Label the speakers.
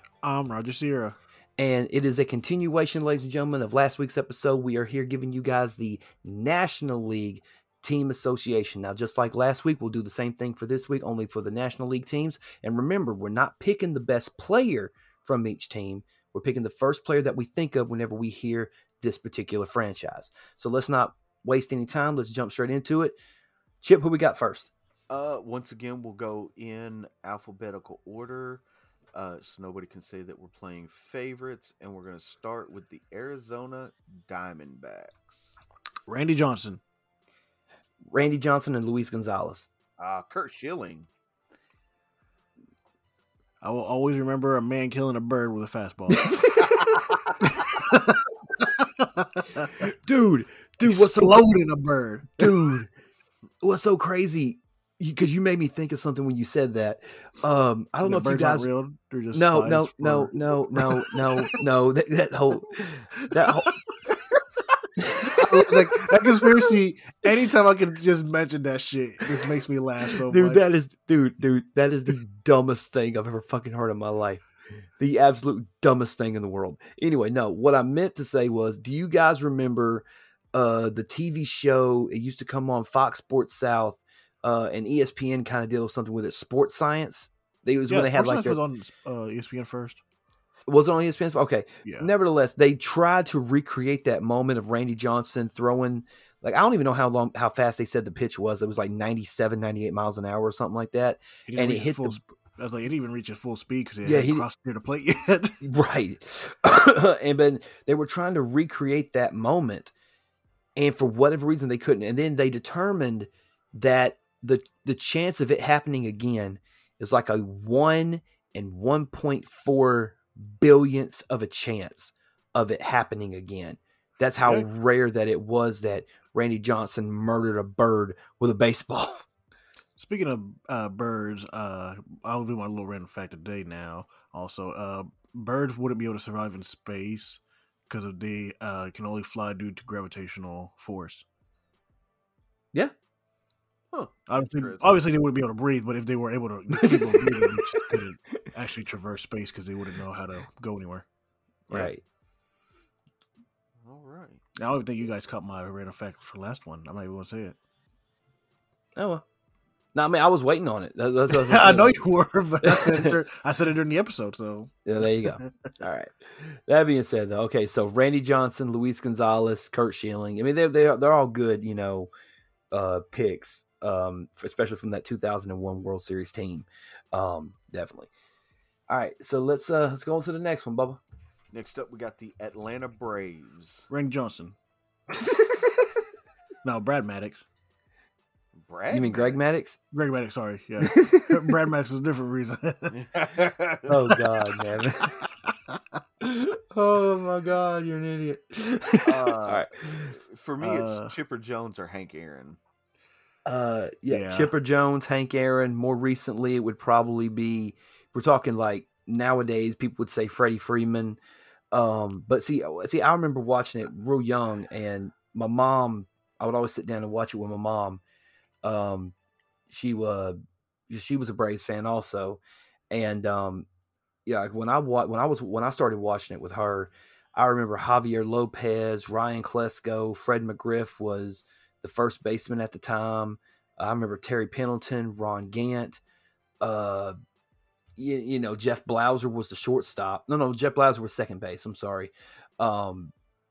Speaker 1: I'm Roger Sierra.
Speaker 2: And it is a continuation, ladies and gentlemen, of last week's episode. We are here giving you guys the National League Team Association. Now, just like last week, we'll do the same thing for this week, only for the National League teams. And remember, we're not picking the best player from each team. We're picking the first player that we think of whenever we hear this particular franchise. So let's not waste any time. Let's jump straight into it. Chip, who we got first?
Speaker 3: Uh, once again, we'll go in alphabetical order, uh, so nobody can say that we're playing favorites. And we're going to start with the Arizona Diamondbacks.
Speaker 1: Randy Johnson.
Speaker 2: Randy Johnson and Luis Gonzalez.
Speaker 3: Uh, Kurt Schilling.
Speaker 1: I will always remember a man killing a bird with a fastball.
Speaker 2: Dude, dude, what's so
Speaker 1: Exploding a bird.
Speaker 2: dude what's so crazy because you made me think of something when you said that um i don't
Speaker 1: And
Speaker 2: know
Speaker 1: the
Speaker 2: if you
Speaker 1: birds aren't
Speaker 2: guys
Speaker 1: real. They're just
Speaker 2: no
Speaker 1: spies
Speaker 2: no
Speaker 1: for-
Speaker 2: no no no no no that, that whole that whole
Speaker 1: like that conspiracy. Anytime I can just mention that shit, just makes me laugh so
Speaker 2: dude
Speaker 1: much.
Speaker 2: that is dude dude that is the dumbest thing i've ever fucking heard in my life the absolute dumbest thing in the world anyway no what i meant to say was do you guys remember uh the tv show it used to come on fox sports south uh and espn kind of did something with it sports science they was
Speaker 1: yeah,
Speaker 2: when they had like
Speaker 1: Sports Center
Speaker 2: their,
Speaker 1: was on uh, ESPN first.
Speaker 2: was it on E ESPN? Okay.
Speaker 1: Yeah.
Speaker 2: Nevertheless, they tried to recreate that moment of Randy Johnson throwing like I don't even know how long how fast they said the pitch was. It was like 97, 98 miles an hour or something like that.
Speaker 1: He didn't
Speaker 2: and it
Speaker 1: reach his
Speaker 2: hit the-
Speaker 1: full. sp- I was like, it didn't even reach its full speed because it
Speaker 2: Yeah,
Speaker 1: yeah,
Speaker 2: he-
Speaker 1: hadn't crossed near the plate yet.
Speaker 2: Right. and then they were trying to recreate that moment. And for whatever reason they couldn't. And then they determined that the the chance of it happening again is like a one and one point four billionth of a chance of it happening again. That's how
Speaker 1: Yeah.
Speaker 2: rare that it was that Randy Johnson murdered a bird with a baseball.
Speaker 1: Speaking of uh, birds, uh, I'll do my little random fact today now. Also, uh, birds wouldn't be able to survive in space because they uh, can only fly due to gravitational force.
Speaker 2: Yeah.
Speaker 3: Huh.
Speaker 1: Obviously,
Speaker 3: Interesting.
Speaker 1: obviously, they wouldn't be able to breathe, but if they were able to keep on breathing, they just couldn't actually traverse space because they wouldn't know how to go anywhere. Yeah.
Speaker 2: Right.
Speaker 3: All right.
Speaker 1: I don't even think you guys caught my random fact for last one. I'm not even going to say it.
Speaker 2: Oh well. No, I mean I was waiting on it. That- that's what was
Speaker 1: I
Speaker 2: saying.
Speaker 1: know you were, but I said, it dur- I said it during the episode, so.
Speaker 2: Yeah, there you go. All right. That being said, though, okay, so Randy Johnson, Luis Gonzalez, Kurt Schilling. I mean, they're they're they're all good, you know, uh, picks, um, f- especially from that 2001 World Series team, um, definitely. All right, so let's uh let's go on to the next one, Bubba.
Speaker 3: Next up, we got the Atlanta Braves.
Speaker 1: Randy Johnson. No, Brad Maddox.
Speaker 3: Brad.
Speaker 2: you mean Greg Maddox?
Speaker 1: Greg Maddox, sorry. Yeah. Brad Maddox is a different reason.
Speaker 3: Maddox?
Speaker 2: Oh God, man. oh my God, you're an idiot. all right.
Speaker 3: For me,
Speaker 1: Uh,
Speaker 3: it's Chipper Jones or Hank Aaron.
Speaker 2: Uh, yeah,
Speaker 1: Yeah.
Speaker 2: Chipper Jones, Hank Aaron. More recently, it would probably be if we're talking like nowadays, people would say Freddie Freeman. Um, but see, see, I remember watching it real young, and my mom, I would always sit down and watch it with my mom. Um, she was she was a Braves fan also, and um, yeah, like when I wa- when I was when I started watching it with her, I remember Javier Lopez, Ryan Klesko, Fred McGriff was the first baseman at the time. I remember Terry Pendleton, Ron Gant, uh, you, you know Jeff Blauser was the shortstop. No, no, Jeff Blauser was second base. I'm sorry. Um,